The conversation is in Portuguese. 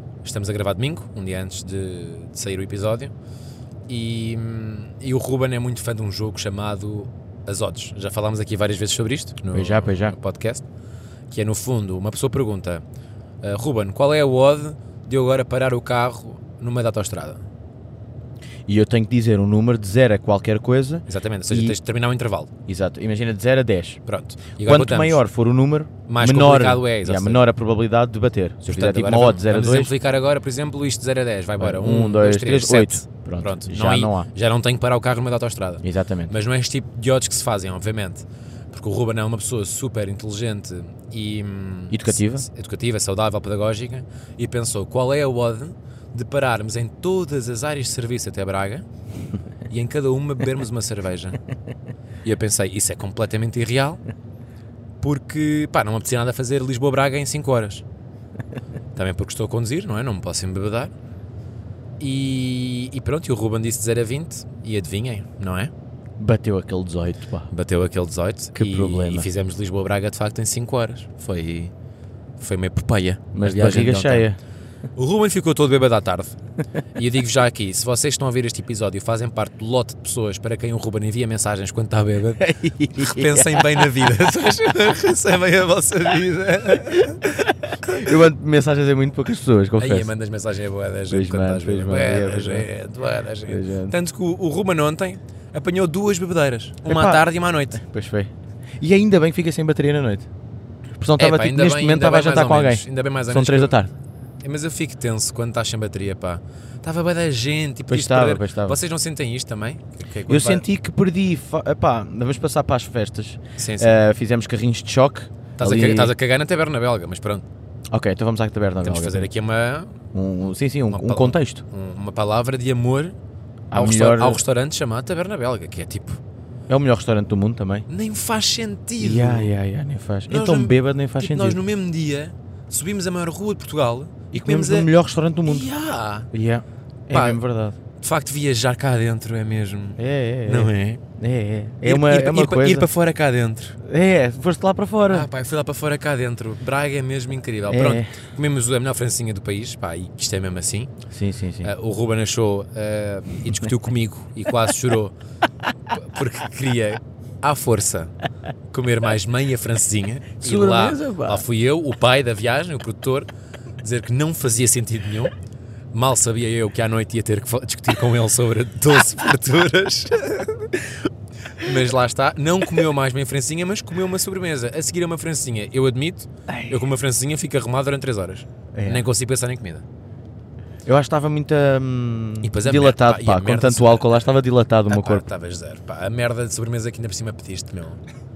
Estamos a gravar domingo, um dia antes de, de sair o episódio. E, hum, e o Ruben é muito fã de um jogo chamado As Odds. Já falámos aqui várias vezes sobre isto no, Pois já, pois já. no podcast. Que é, no fundo, uma pessoa pergunta: "Ah, Ruben, qual é a odd de eu agora parar o carro numa da autostrada? E eu tenho que dizer um número de 0 a qualquer coisa. Exatamente, ou seja, E- tens de terminar o intervalo. Exato, imagina de 0 a 10. Pronto. E agora Quanto botamos. maior for o número, Mais menor, complicado é, exato. yeah, menor a probabilidade de bater. Se eu fizer Portanto, tipo agora uma odd vamos, de 0 a vamos 2, exemplificar agora, por exemplo, isto de 0 a 10. Vai embora. um, 1, dois, 2, 3, três, oito. 7. Pronto, já não, há- não há. Já não tenho que parar o carro no meio da autostrada. exatamente. Mas não é este tipo de odds que se fazem, obviamente. Porque o Ruben é uma pessoa super inteligente e. hum, Educativa. s- Educativa, saudável, pedagógica. E pensou qual é a odd de pararmos em todas as áreas de serviço até Braga e em cada uma bebermos uma cerveja. E eu pensei, isso é completamente irreal porque, pá, não me apetecia nada fazer Lisboa-Braga em 5 horas. Também porque estou a conduzir, não é? Não me posso embebedar. E, e pronto, e o Ruben disse 0 a 20 e adivinhem, não é? Bateu aquele 18, pá. Bateu aquele 18 Que e, problema. e fizemos Lisboa-Braga de facto em 5 horas. Foi, foi uma epopeia. Mas A de viagem barriga de ontem. cheia. O Ruben ficou todo bêbado à tarde. E eu digo já aqui: se vocês estão a ver este episódio e fazem parte do lote de pessoas para quem o Ruben envia mensagens quando está bêbado, repensem bem na vida. Recebem a vossa vida. Eu mando mensagens a muito poucas pessoas, Aí confesso. mandas mensagem a boa da Pois gente quando mando, estás bêbado. pois mando, é, Bué da pois gente, bué da gente. Pois mando. Tanto que o, o Ruben ontem apanhou duas bebedeiras: uma à Epá. tarde e uma à noite. Pois foi. E ainda bem que fica sem bateria na noite. Porque senão estava Epá, tipo, ainda neste bem- momento estava ainda a bem mais jantar ou com menos, alguém. Ainda bem mais ou São menos 3 que- da tarde. É, Mas eu fico tenso quando estás sem bateria, pá. Estava bem da gente, tipo, Pois isto estava, perder- pois estava. Vocês não sentem isto também? Que- que é quando Eu vai- senti que perdi. fa- Epá, vamos passar para as festas. Sim, sim. Eh, fizemos carrinhos de choque. Estás, a ali- cagar, estás a cagar na taberna belga, mas pronto. Ok, então vamos à taberna. Temos agora. de fazer aqui uma, um, sim, sim, um, Uma um pala- contexto. um- uma palavra de amor À ao, melhor- resta- ao restaurante chamado Taberna Belga, que é tipo, É o melhor restaurante do mundo também. nem faz sentido. Ya, ya, ya, nem faz. Nós então no- bêbado nem faz Tipo, sentido. nós no mesmo dia subimos a maior rua de Portugal E comemos a... no melhor restaurante do mundo. Yeah. Ya. É é- Pá, mesmo verdade. De facto, viajar cá dentro é mesmo. É, é, é. Não é? É, é. É Ir- uma, ir, é uma ir, coisa. Ir para fora cá dentro. É, foste lá para fora. Ah, pá, eu fui lá para fora cá dentro. Braga é mesmo incrível. É. Pronto, comemos a melhor francinha do país, pá, e isto é mesmo assim. sim, sim, sim. Ah, o Ruben achou ah, e discutiu comigo e quase chorou p- porque queria, à força, comer mais meia francesinha. E Segura a lá, mesa, pá. lá fui eu, o pai da viagem, o produtor, dizer que não fazia sentido nenhum. Mal sabia eu que à noite ia ter que fa- discutir com ele sobre 12 farturas. Mas lá está, não comeu mais uma francinha, mas comeu uma sobremesa. A seguir a uma francinha, eu admito, eu com uma francinha fico arrumado durante 3 horas. É. Nem consigo pensar em comida. Eu acho que estava muito hum, E depois a dilatado, merda, pá, pá. e a com merda, tanto sim. álcool lá estava dilatado o meu Pá, corpo. Estavas zero. Pá, a merda de sobremesa que ainda por cima pediste, meu.